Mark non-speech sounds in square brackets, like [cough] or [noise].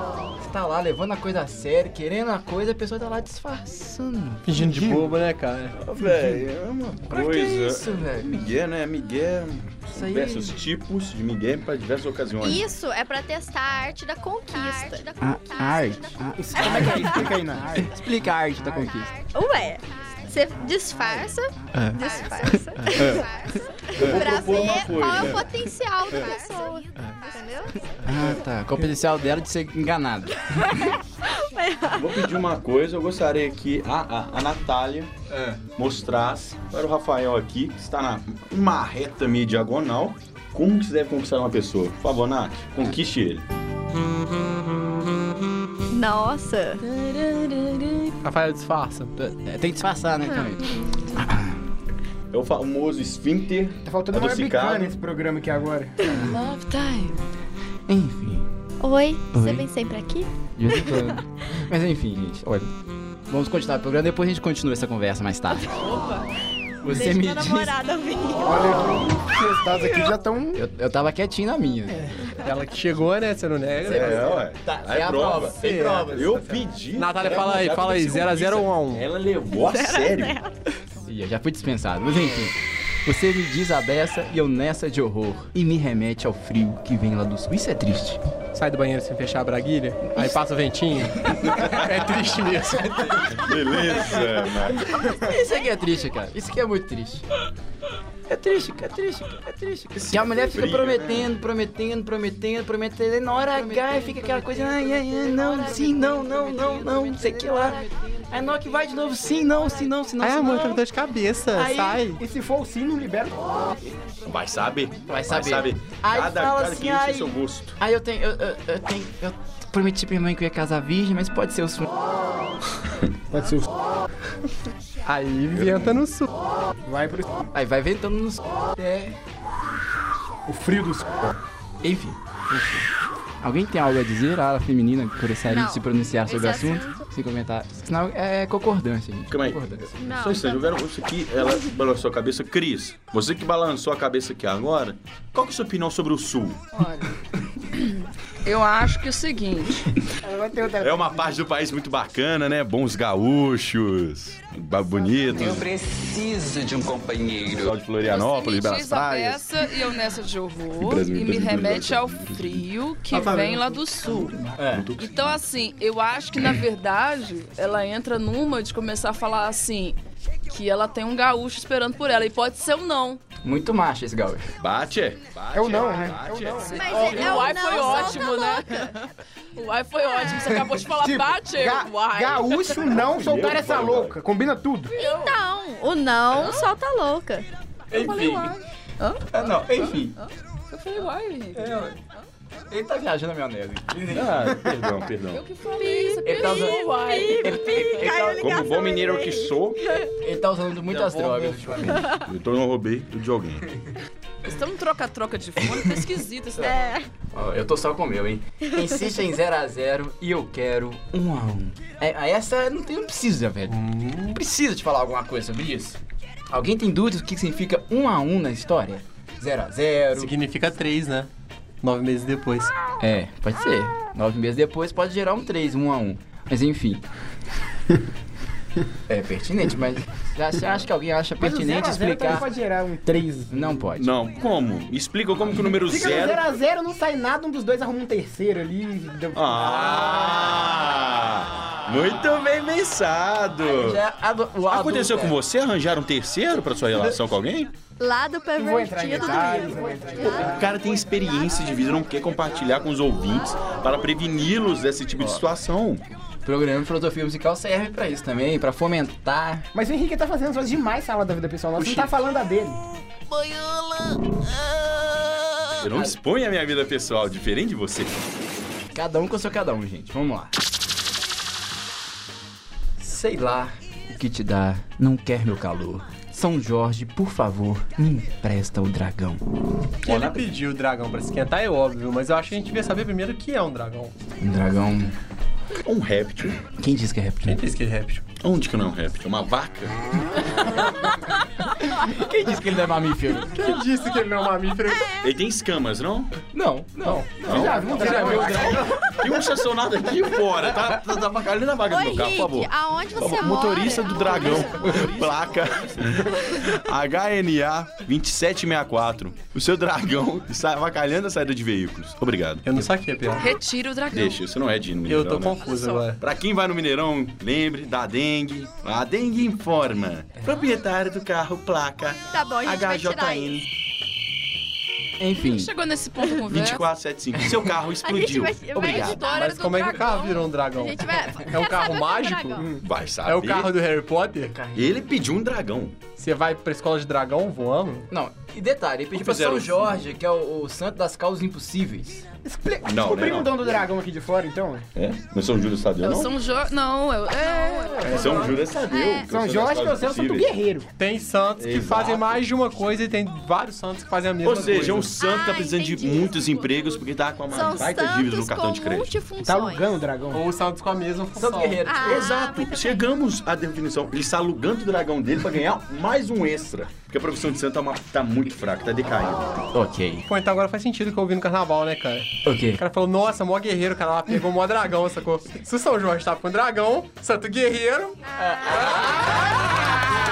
Você tá lá levando a coisa a sério, querendo a coisa, a pessoa tá lá disfarçando. Fingindo de bobo, né, cara? Velho, é uma Pra que isso, velho? Miguel, né? Miguel. Isso aí. Diversos tipos de Miguel para diversas ocasiões. Isso é pra testar a arte da conquista. A arte. Isso, como é que é? Explica aí, Nath. Explica a arte da conquista. Ué, você disfarça, É. disfarça, pra propor uma ver coisa. qual é né? o potencial da É. pessoa. Entendeu? Ah, tá. Qual o potencial dela de ser enganada? Vou pedir uma coisa, eu gostaria que a, a, a Natália mostrasse para o Rafael aqui, que está na uma reta meio diagonal, como que se deve conquistar uma pessoa. Por favor, Nath, conquiste ele. Nossa. Rafael disfarça. É, Tem que disfarçar, né, também. É o famoso esfíncter. Tá faltando uma Adocicado. webcam nesse programa aqui agora. Love time. Enfim. Oi, você Oi. vem sempre aqui? de vez em quando. Mas enfim, gente, olha. Vamos continuar o programa, depois a gente continua essa conversa mais tarde. Você me diz. vir. Olha, os resultados aqui já estão... Eu, eu tava quietinho na minha. Ela que chegou, né? Você não nega. É, ué. Aí é a prova, sem provas. Eu pedi. Natália, pra fala ela aí, mostrar fala como aí, se zero a conquista. zero, um a um. Ela levou a sério. Ih, eu já fui dispensado, mas enfim. Você me diz a beça e eu nessa de horror. E me remete ao frio que vem lá do sul. Isso é triste. Sai do banheiro sem fechar a braguilha, aí passa o ventinho. é triste mesmo. [laughs] Beleza, Nath. Isso aqui é triste, cara. Isso aqui é muito triste. É triste, cara, é triste, cara, é triste. cara. Que a mulher fica frio, prometendo, prometendo, prometendo, prometendo. E na hora H fica aquela coisa, ai, ai, ai, não, sim, não, não, não, não, não sei o que lá. Aí na hora que vai de novo, sim, não, sim, não, sim, não, Ai, sim, amor, tá não. com dor de cabeça, Aí- sai. E se for o sim, não libera. Vai saber. Vai saber. Aí Cada, fala cada assim, cliente tem aí- seu gosto. Aí eu tenho, eu, eu, eu tenho, eu prometi pra minha mãe que eu ia casar virgem, mas pode ser o sonho. Pode ser o Aí inventa no sul. Vai pro... Aí vai ventando nos... É... O frio dos... Enfim. Alguém tem algo a dizer? A ala feminina gostaria Não. de se pronunciar sobre o Esse assunto? Sem comentar. Sinal é concordância, gente. Calma aí. Concordância. Não. Só um instante, eu quero isso aqui. Ela balançou a cabeça. Cris, você que balançou a cabeça aqui agora, qual que é a sua opinião sobre o Sul? Eu acho que é o seguinte. É uma parte do país muito bacana, né? Bons gaúchos, ba- bonitos. Eu preciso de um companheiro. Pessoal de Florianópelis, você me Belas diz a Praias. peça e eu nessa de horror Brasil, e me Brasil, remete Brasil. ao frio que vem lá do sul. É. Então, assim, eu acho que na verdade ela entra numa de começar a falar assim. Que ela tem um gaúcho esperando por ela. E pode ser um não. Muito macho esse gaúcho. Bate! É o não, né? Bate! Mas Ó, é, é o o ai não, foi solta ótimo, a né? O ai foi ótimo. Você acabou de falar bate. Ga- uai. gaúcho não soltar Eu essa falo, louca. Combina tudo. Não, o não solta a louca. Enfim. Ah, não, enfim. Eu falei uai. Ele tá viajando a maionese. Ah, perdão, perdão. Eu que falei isso, Ele tá usando- Pi, pi, caiu a Como ligação bom mineiro dele. que sou, Ele tá usando muitas drogas ultimamente. então eu não roubei tudo de alguém. Vocês estão num um troca-troca de fone, tá esquisito isso. [laughs] É. É, Ó, eu tô só com o meu, hein? Insiste em 0x0 e eu quero 1x1. É, essa não, tem, não precisa, velho. Hum. Não precisa te falar alguma coisa sobre isso. Alguém tem dúvidas do que significa 1x1 na história? 0x0. Significa três, né? Nove meses depois. É, pode ser. Nove meses depois pode gerar um 3, 1x1. Mas [laughs] enfim. É pertinente, mas já- você acha que alguém acha Mas o pertinente 0 a 0 também explicar? pode gerar um 3. Não pode. Não, como? Explica como que o número Fica no 0 zero. a 0 não sai nada, um dos dois arruma um terceiro ali. deu- Ah! Muito bem pensado! é Já ado- o Aconteceu adulto- com você arranjar um terceiro pra sua relação com alguém? lado Não vou entrar em pervertido do detalhes, livro. né? O cara tem experiência de vida, não quer compartilhar com os ouvintes para preveni-los desse tipo de situação. O é programa de filosofia musical serve pra isso também, pra fomentar. Mas o Henrique tá fazendo coisas demais sala da vida pessoal. Nós não tá falando a dele. Eu não exponho a minha vida pessoal, diferente de você. Cada um com o seu cada um, gente. Vamos lá. Sei lá o que te dá, não quer meu calor. São Jorge, por favor, me empresta o dragão. Ele pediu o dragão pra esquentar, é óbvio, mas eu acho que a gente devia saber primeiro o que é um dragão. Um dragão. Um réptil. Quem disse que é Quem reptil? disse que é réptil? Onde que não é um réptil? Uma vaca? Quem disse que ele não é mamífero? Quem disse que ele não é um mamífero? Ele tem escamas, não? Não, não. Não. né? Tem um estacionado aqui fora, tá? Tá, tá pra caralho na vaga do Ô meu carro, por Henrique, favor. aonde você mora? Motorista do dragão, placa HNA 2764. O seu dragão está avacalhando a saída de veículos. Obrigado. Eu não saquei, Pedro. Retira o dragão. Deixa, isso não é de Mineirão, Eu tô né? confuso agora. Pra quem vai no Mineirão, lembre da dengue. A dengue informa. Proprietário do carro, placa Tá bom, É. a gente vai tirar isso. né? HJN Enfim, Chegou nesse ponto da conversa. 2475. Seu carro explodiu. vai- vai- Obrigado. História Mas do como é que o dragão. carro virou um dragão? A gente vai... É um carro mágico? Vai saber. É o carro do Harry Potter? Ele pediu um dragão. Você vai pra escola de dragão voando? não. E detalhe, ele pediu O pra São fizeram- Jorge, que é o, o santo das causas impossíveis. Explica. Não, Descobri né, o não. dono do dragão aqui de fora, então. É? Não São Júlio Sadeu, Eu sou um jo... Não, eu... É... São Júlio Sadeu. É. Eu sou São das Jorge, meu causas céu, Santo possíveis. Guerreiro. Tem santos que Exato. fazem mais de uma coisa e tem vários santos que fazem a mesma Ou seja, um coisa. santo tá Ah, precisando de entendi. muitos empregos porque tá com uma São baita dívida no santos cartão com de crédito. multifunções. Tá alugando o dragão. Ou um santos com a mesma função. Santo Guerreiro. Ah, muito Exato. bem. Chegamos à definição. Ele está alugando o dragão dele pra ganhar mais um extra. Porque a profissão de santo tá, uma- tá muito fraca, tá decaindo. Ok, Pô, então agora faz sentido que eu ouvi no carnaval, né, cara? ok. O cara falou, nossa, mó guerreiro, o cara lá pegou mó dragão, sacou? Se o São Jorge tava com dragão, santo guerreiro...